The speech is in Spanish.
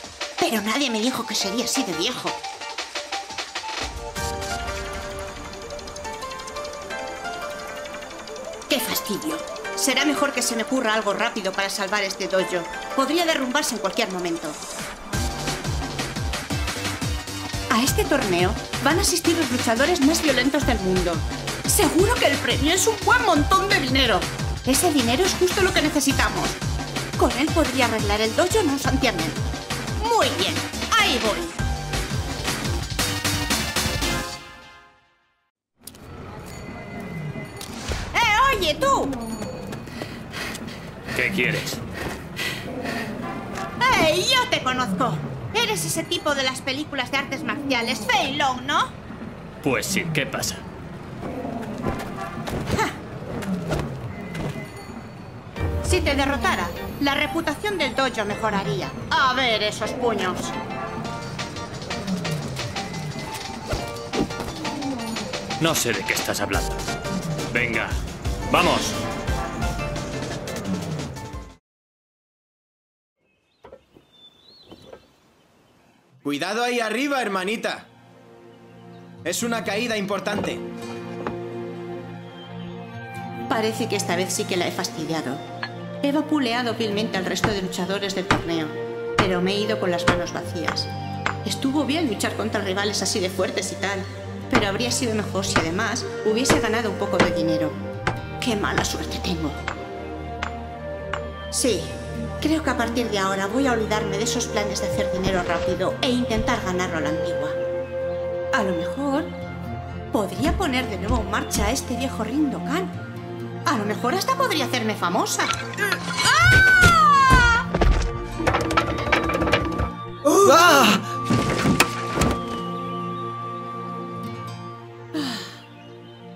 Pero nadie me dijo que sería así de viejo. ¡Qué fastidio! Será mejor que se me ocurra algo rápido para salvar este dojo. Podría derrumbarse en cualquier momento. A este torneo van a asistir los luchadores más violentos del mundo. Seguro que el premio es un buen montón de dinero. Ese dinero es justo lo que necesitamos. Con él podría arreglar el dojo en un santiamén. Muy bien, ahí voy. ¡Eh, oye, tú! ¿Qué quieres? ¡Ey, yo te conozco! Eres ese tipo de las películas de artes marciales, Fei Long, ¿no? Pues sí, ¿qué pasa? Si te derrotara, la reputación del dojo mejoraría. A ver esos puños. No sé de qué estás hablando. Venga, vamos. Cuidado ahí arriba, hermanita. Es una caída importante. Parece que esta vez sí que la he fastidiado. He vapuleado vilmente al resto de luchadores del torneo, pero me he ido con las manos vacías. Estuvo bien luchar contra rivales así de fuertes y tal, pero habría sido mejor si además hubiese ganado un poco de dinero. ¡Qué mala suerte tengo! Sí, creo que a partir de ahora voy a olvidarme de esos planes de hacer dinero rápido e intentar ganarlo a la antigua. A lo mejor podría poner de nuevo en marcha este viejo Rindokan. A lo mejor hasta podría hacerme famosa.